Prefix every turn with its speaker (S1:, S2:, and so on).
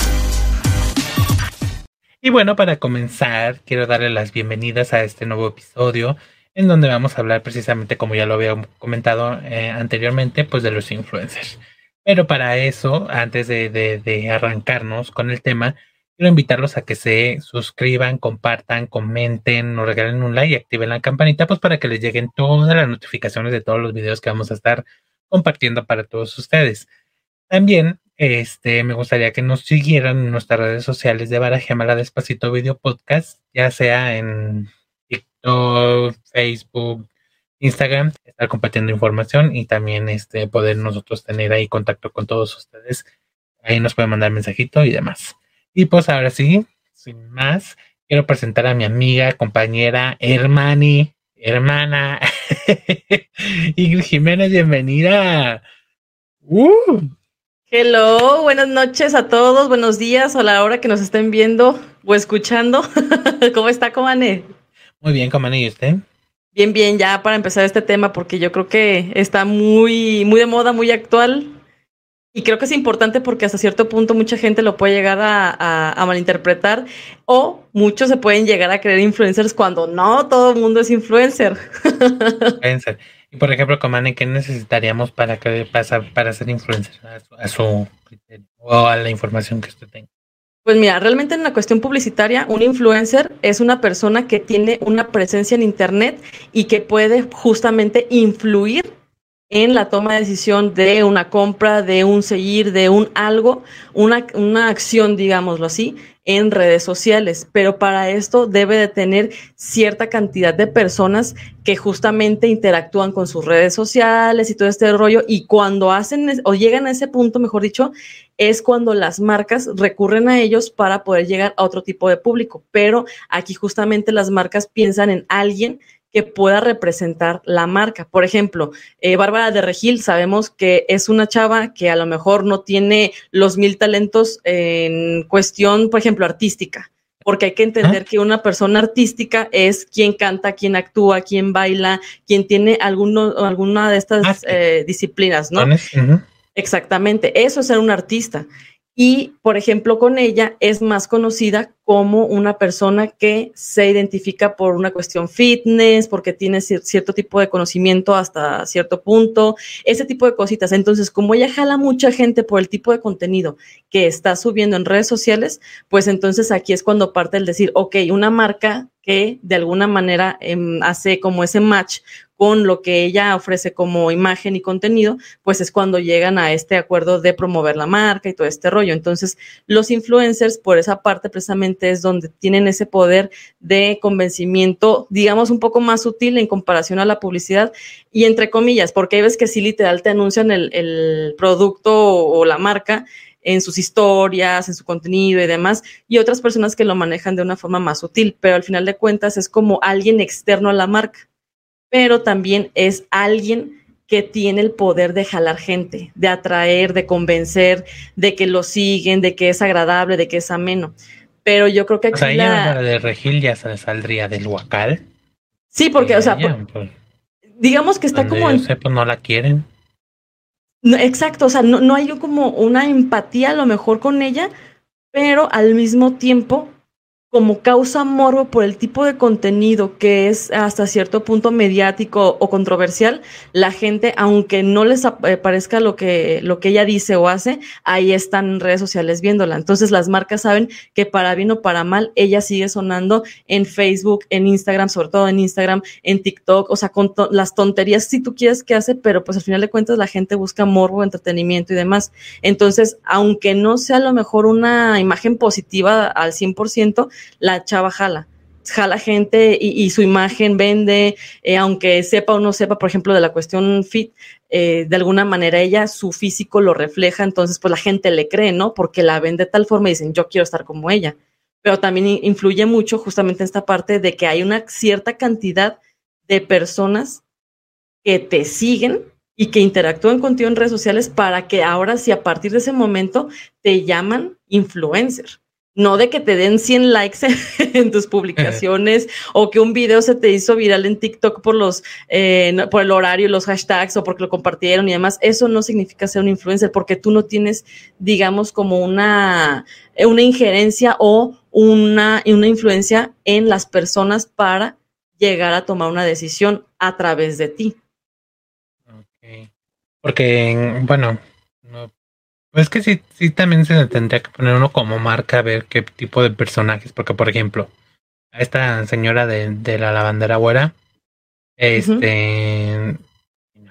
S1: Y bueno, para comenzar, quiero darle las bienvenidas a este nuevo episodio en donde vamos a hablar precisamente, como ya lo había comentado eh, anteriormente, pues de los influencers. Pero para eso, antes de, arrancarnos con el tema, quiero invitarlos a que se suscriban, compartan, comenten, nos regalen un like y activen la campanita, pues para que les lleguen todas las notificaciones de todos los videos que vamos a estar compartiendo para todos ustedes. También este, me gustaría que nos siguieran en nuestras redes sociales de Barajémala Despacito Video Podcast, ya sea en TikTok, Facebook, Instagram, estar compartiendo información y también este, poder nosotros tener ahí contacto con todos ustedes. Ahí nos pueden mandar mensajito y demás. Y pues ahora sí, sin más, quiero presentar a mi amiga, compañera, hermani, hermana, Ingrid Jiménez, bienvenida.
S2: Uh. Hello, buenas noches a todos, buenos días o la hora que nos estén viendo o escuchando. ¿Cómo está, Comane?
S1: Muy bien, Comane, ¿y usted?
S2: Bien, bien, ya para empezar este tema, porque yo creo que está muy, muy de moda, muy actual. Y creo que es importante porque hasta cierto punto mucha gente lo puede llegar a, a malinterpretar o muchos se pueden llegar a creer influencers cuando no todo el mundo es influencer.
S1: Influencer. Y por ejemplo, Comane, ¿qué necesitaríamos para que pasa para ser influencer a su, criterio o a la información que usted tenga?
S2: Pues mira, realmente en la cuestión publicitaria, un influencer es una persona que tiene una presencia en Internet y que puede justamente influir en la toma de decisión de una compra, de un seguir, de un algo, una, una acción, digámoslo así, en redes sociales, pero para esto debe de tener cierta cantidad de personas que justamente interactúan con sus redes sociales y todo este rollo. Y cuando hacen o llegan a ese punto, mejor dicho, es cuando las marcas recurren a ellos para poder llegar a otro tipo de público, pero aquí justamente las marcas piensan en alguien que pueda representar la marca. Por ejemplo, eh, Bárbara de Regil, sabemos que es una chava que a lo mejor no tiene los mil talentos en cuestión, por ejemplo, artística, porque hay que entender que una persona artística es quien canta, quien actúa, quien baila, quien tiene alguno, alguna de estas ah, eh, disciplinas, ¿no? Exactamente, eso es ser un artista. Y, por ejemplo, con ella es más conocida como una persona que se identifica por una cuestión fitness, porque tiene cierto tipo de conocimiento hasta cierto punto, ese tipo de cositas. Entonces, como ella jala mucha gente por el tipo de contenido que está subiendo en redes sociales, pues entonces aquí es cuando parte el decir, ok, una marca que de alguna manera em, hace como ese match con lo que ella ofrece como imagen y contenido, pues es cuando llegan a este acuerdo de promover la marca y todo este rollo. Entonces, los influencers, por esa parte precisamente es donde tienen ese poder de convencimiento, digamos, un poco más sutil en comparación a la publicidad y entre comillas, porque hay veces que sí literal te anuncian el, el producto o la marca en sus historias, en su contenido y demás, y otras personas que lo manejan de una forma más sutil, pero al final de cuentas es como alguien externo a la marca pero también es alguien que tiene el poder de jalar gente, de atraer, de convencer, de que lo siguen, de que es agradable, de que es ameno. Pero yo creo que
S1: aquí. O sea, la... de Regil ya saldría del Huacal.
S2: Sí, porque, o sea, pues, digamos que está como.
S1: en... no la quieren.
S2: exacto, o sea, no, no hay como una empatía a lo mejor con ella, pero al mismo tiempo como causa morbo por el tipo de contenido que es hasta cierto punto mediático o controversial, la gente, aunque no les eh, parezca lo que, lo que ella dice o hace, ahí están en redes sociales viéndola. Entonces las marcas saben que para bien o para mal, ella sigue sonando en Facebook, en Instagram, sobre todo en Instagram, en TikTok, o sea, con las tonterías si tú quieres que hace, pero pues al final de cuentas la gente busca morbo, entretenimiento y demás. Entonces, aunque no sea a lo mejor una imagen positiva al 100%, la chava jala jala gente y, su imagen vende, eh, aunque sepa o no sepa, por ejemplo, de la cuestión fit, eh, de alguna manera ella, su físico lo refleja, entonces pues la gente le cree, ¿no? Porque la ven de tal forma y dicen, yo quiero estar como ella. pero también influye mucho justamente en esta parte de que hay una cierta cantidad de personas que te siguen y que interactúan contigo en redes sociales para que ahora sí a partir de ese momento te llaman influencer no de que te den 100 likes en tus publicaciones o que un video se te hizo viral en TikTok por los eh, por el horario, los hashtags o porque lo compartieron y demás. Eso no significa ser un influencer porque tú no tienes, digamos, como una, una injerencia o una, una influencia en las personas para llegar a tomar una decisión a través de ti.
S1: Okay. Porque, bueno, no pues que sí, sí también se tendría que poner uno como marca a ver qué tipo de personajes, porque por ejemplo, a esta señora de, de la lavandera güera, este,